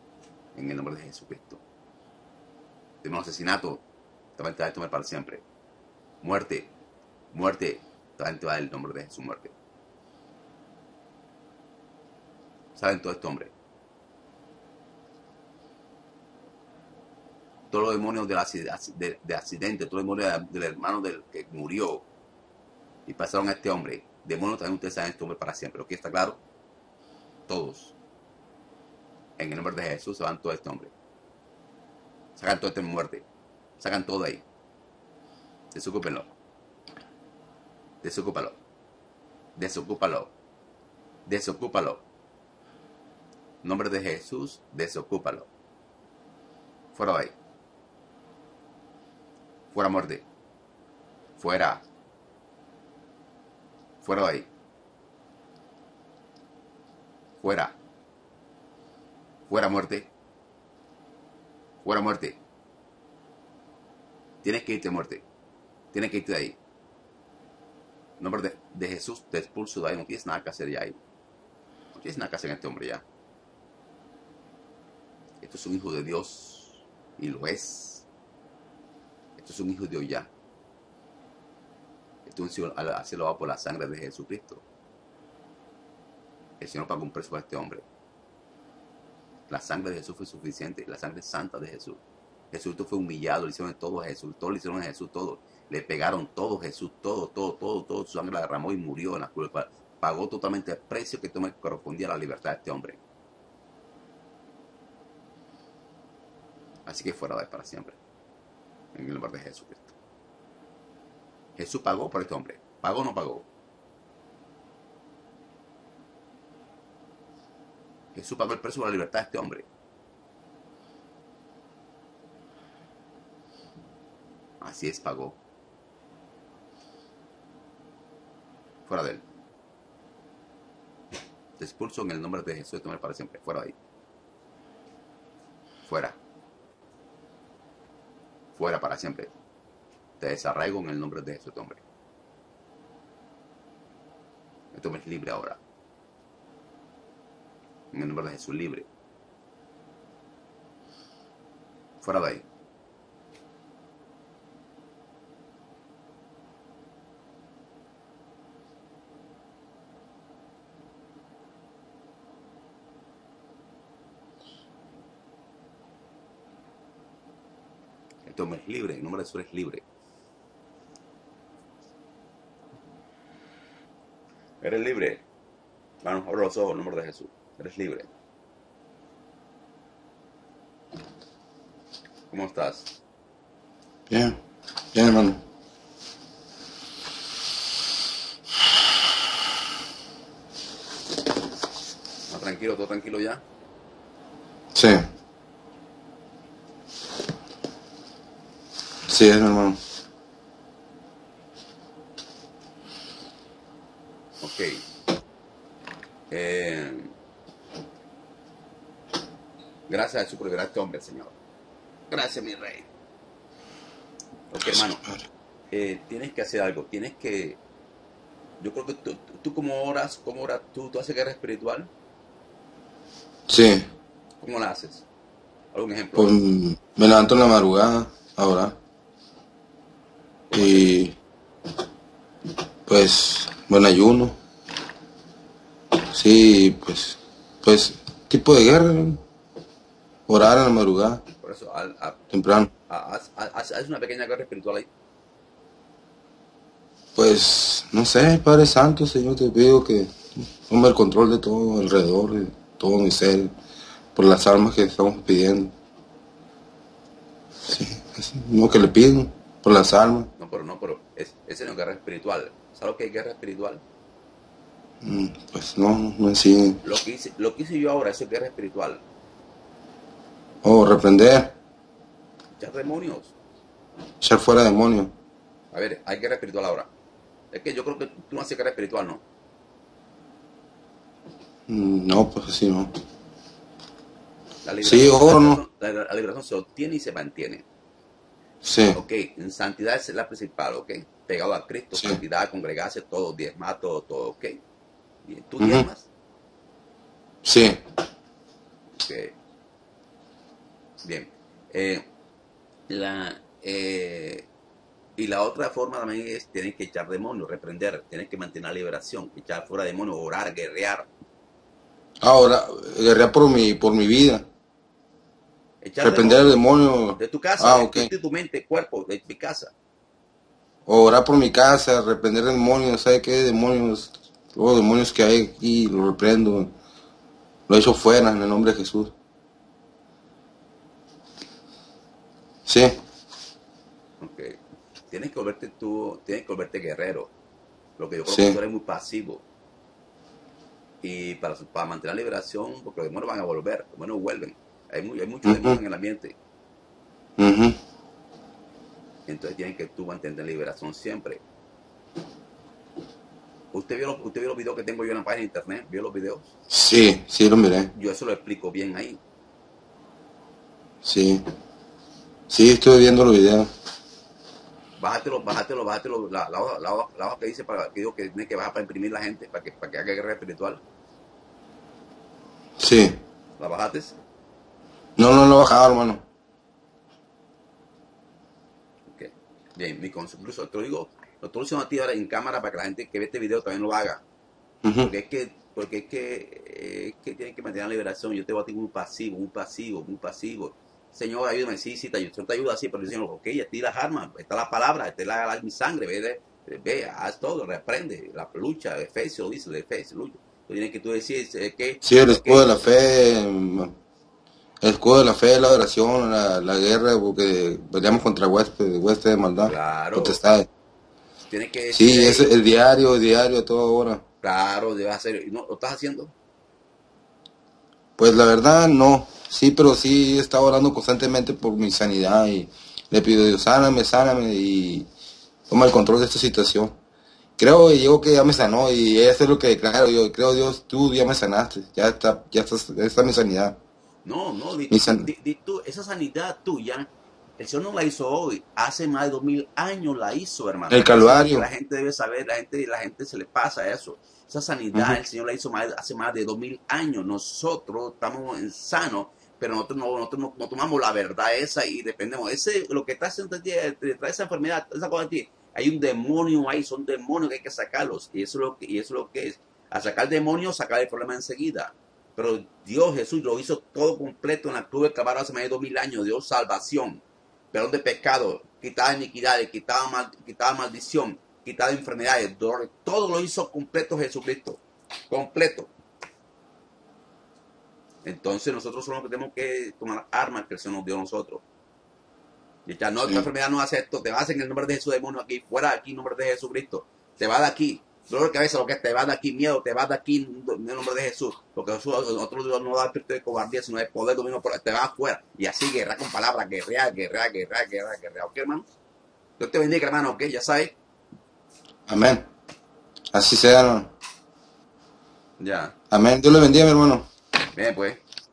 En el nombre de Jesucristo. Tenemos asesinato. También te va a tomar para siempre. Muerte. Muerte. También te va el nombre de Jesús. Muerte. Saben todo este hombre. Todos los demonios de, accidente, todos los demonios del hermano del que murió y pasaron a este hombre. Demonios también ustedes saben este hombre para siempre. ¿Lo que está claro? Todos. En el nombre de Jesús se van todo este hombre. Sacan todo este muerte. Sacan todo ahí. Desocúpenlo. Desocúpalo. Desocúpalo. Desocúpalo. Nombre de Jesús, desocúpalo. Fuera de ahí. Fuera muerte. Fuera. Fuera de ahí. Fuera. Fuera muerte. Fuera muerte. Tienes que irte muerte. Tienes que irte de ahí. nombre de, de, Jesús te expulso de ahí. No tienes nada que hacer ya ahí. No tienes nada que hacer en este hombre ya. Esto es un hijo de Dios. Y lo es. Esto es un hijo de Dios ya. Esto es un cielo va por la sangre de Jesucristo. El Señor pagó un precio a este hombre. La sangre de Jesús fue suficiente, la sangre santa de Jesús. Jesús fue humillado, le hicieron todo a Jesús, todo le hicieron a Jesús, todo. Le pegaron todo Jesús, todo, todo, todo, todo. Su sangre la derramó y murió en la cruz. Pagó totalmente el precio que correspondía a la libertad de este hombre. Así que fuera de para siempre. En el nombre de Jesucristo. Jesús pagó por este hombre. ¿Pagó o no pagó? Jesús pagó el precio de la libertad de este hombre. Así es, pagó. Fuera de él. Te expulso en el nombre de Jesús, este hombre para siempre. Fuera de ahí. Fuera. Fuera para siempre. Te desarraigo en el nombre de Jesús, hombre. Este hombre es libre ahora en el nombre de Jesús libre. Fuera de ahí. Este hombre es libre, el nombre de Jesús es libre. Eres libre. Vamos, abro los ojos, el nombre de Jesús. Eres libre. ¿Cómo estás? Bien, bien hermano. ¿Más tranquilo, todo tranquilo ya? Sí. Sí, es hermano. Ok. Eh, Gracias a a este hombre, Señor. Gracias, mi rey. Ok, hermano. Eh, tienes que hacer algo. Tienes que. Yo creo que tú, tú como oras, como oras, tú, tú haces guerra espiritual. Sí. ¿Cómo la haces? ¿Algún ejemplo? Pues me levanto en la madrugada ahora. Y pues buen ayuno. Sí, pues pues tipo de guerra. Orar en la madrugada. Por eso, al, temprano. Haz, una pequeña guerra espiritual ahí. Pues, no sé, Padre Santo, Señor, te pido que tome el control de todo alrededor, de todo mi ser, por las almas que estamos pidiendo. Sí, no que le piden, por las almas. No, pero no, pero es, es guerra espiritual. ¿Sabes lo que es guerra espiritual? Mm, pues no, no es así. Lo que, hice, lo que hice yo ahora, eso es guerra espiritual. Oh, reprender. Echar demonios. Echar fuera demonios. A ver, hay guerra espiritual ahora. Es que yo creo que tú no haces guerra espiritual, ¿no? Mm, no, pues así no. La liberación, sí, no. La, liberación se obtiene y se mantiene. Sí. Ok, en santidad es la principal, ok. Pegado a Cristo, Sí. santidad, congregarse, todo, diezmar, todo, todo, ok. Bien, ¿Tú diezmas? Sí. Ok. Bien. Eh, la, eh, y la otra forma también es, tienes que echar demonios, reprender, tienes que mantener la liberación, echar fuera demonios, orar, guerrear. Ahora, guerrear por mi, por mi vida. Echar Reprender el demonios demonio. de tu casa, Ah, de tu- de tu mente, cuerpo, de mi casa. Orar por mi casa, reprender demonios. ¿Sabe qué demonios? Todos los demonios que hay aquí, los reprendo. Lo echo fuera en el nombre de Jesús. Sí. Ok. Tienes que volverte tú, tienes que volverte guerrero. Lo que yo creo Sí. que tú eres muy pasivo. Y para, para mantener la liberación, porque los demonios van a volver, los demonios vuelven. Hay, hay muchos Ujú. demonios en el ambiente. Entonces tienes que tú mantener la liberación siempre. ¿Usted vio, los, ¿Usted vio los videos que tengo yo en la página de internet? ¿Vio los videos? Sí, sí, lo miré. Yo eso lo explico bien ahí. Sí. Sí, estuve viendo los videos. Bájatelo, bájatelo, bájatelo. La, la, hoja- la, hoja- la hoja que dice para que digo que tiene que bajar para imprimir la gente, para que, para que haga guerra espiritual. Sí. ¿La bajaste? No, no lo he bajado, hermano. Ok. Bien, mi consejo, incluso te lo digo, lo estoy diciendo a ti ahora en cámara para que la gente que ve este video también lo haga. Porque es que, porque es que, eh, es que tienen que mantener la liberación. Yo te voy a ti muy pasivo, muy pasivo, muy pasivo. Señor, ayúdame, sí, sí, te ayudo, te ayuda así, pero yo Señor, ok, ti las armas, está la palabra, está la, la- mi sangre, ve, de- ve, haz todo, reprende, la lucha, Efesios dice, de Efesios, lucha. Tú tienes que tú decir eh, que... Sí, el escudo de la fe. El escudo de la fe, la oración, la, la guerra, porque peleamos contra huestes, huestes de maldad. Claro. Potestades. Tienes que Sí, decir, es el diario, el diario, toda hora. claro, debes hacer, y no, ¿lo estás haciendo? Pues la verdad, no. Sí, pero sí he estado orando constantemente por mi sanidad y le pido a Dios, sáname, sáname y toma el control de esta situación. Creo y yo que ya me sanó y eso es lo que declaro. Yo creo, Dios, tú ya me sanaste. Ya está, ya está, ya está mi sanidad. No, no, di, Mi san- di- di tú, esa sanidad tuya, el Señor no la hizo hoy, hace más de dos mil años la hizo, hermano. El Calvario. La gente debe saber, la gente, la gente se le pasa eso. Esa sanidad el Señor la hizo más- hace más de dos mil años. Nosotros estamos en sano, pero nosotros no, nosotros no, tomamos la verdad esa y dependemos. Ese, lo que está haciendo ti, eh, te trae esa enfermedad, esa cosa de hay un demonio ahí, son demonios que hay que sacarlos. Y eso es lo que, y eso es lo que es. A sacar demonios, sacar el problema enseguida. Pero Dios Jesús lo hizo todo completo en la cruz del Calvario hace más de dos mil años. Dio salvación, perdón de pecado, quitaba iniquidades, quitaba, mal, quitaba maldición, quitaba enfermedades, dolores. Todo lo hizo completo Jesucristo. Completo. Entonces nosotros somos los que tenemos que tomar armas que el Señor nos dio a nosotros. Y ya no, esta enfermedad no hace esto, te vas en el nombre de Jesús, demonio aquí, fuera de aquí, en nombre de Jesucristo. Te va de aquí. Dolor de cabeza, lo que es, te va de aquí, miedo, te va de aquí en el nombre de Jesús. Porque Jesús, nosotros Dios no da espíritu de cobardía, sino de poder, dominio, te va afuera. Y así, guerra con palabras, guerrear, guerrear, guerrear, guerrear, guerrear. ¿Ok, hermano? Dios te bendiga, hermano, ¿ok? Ya sabes. Amén. Así sea, hermano. Ya. Amén. Dios le bendiga, mi hermano. Bien, pues.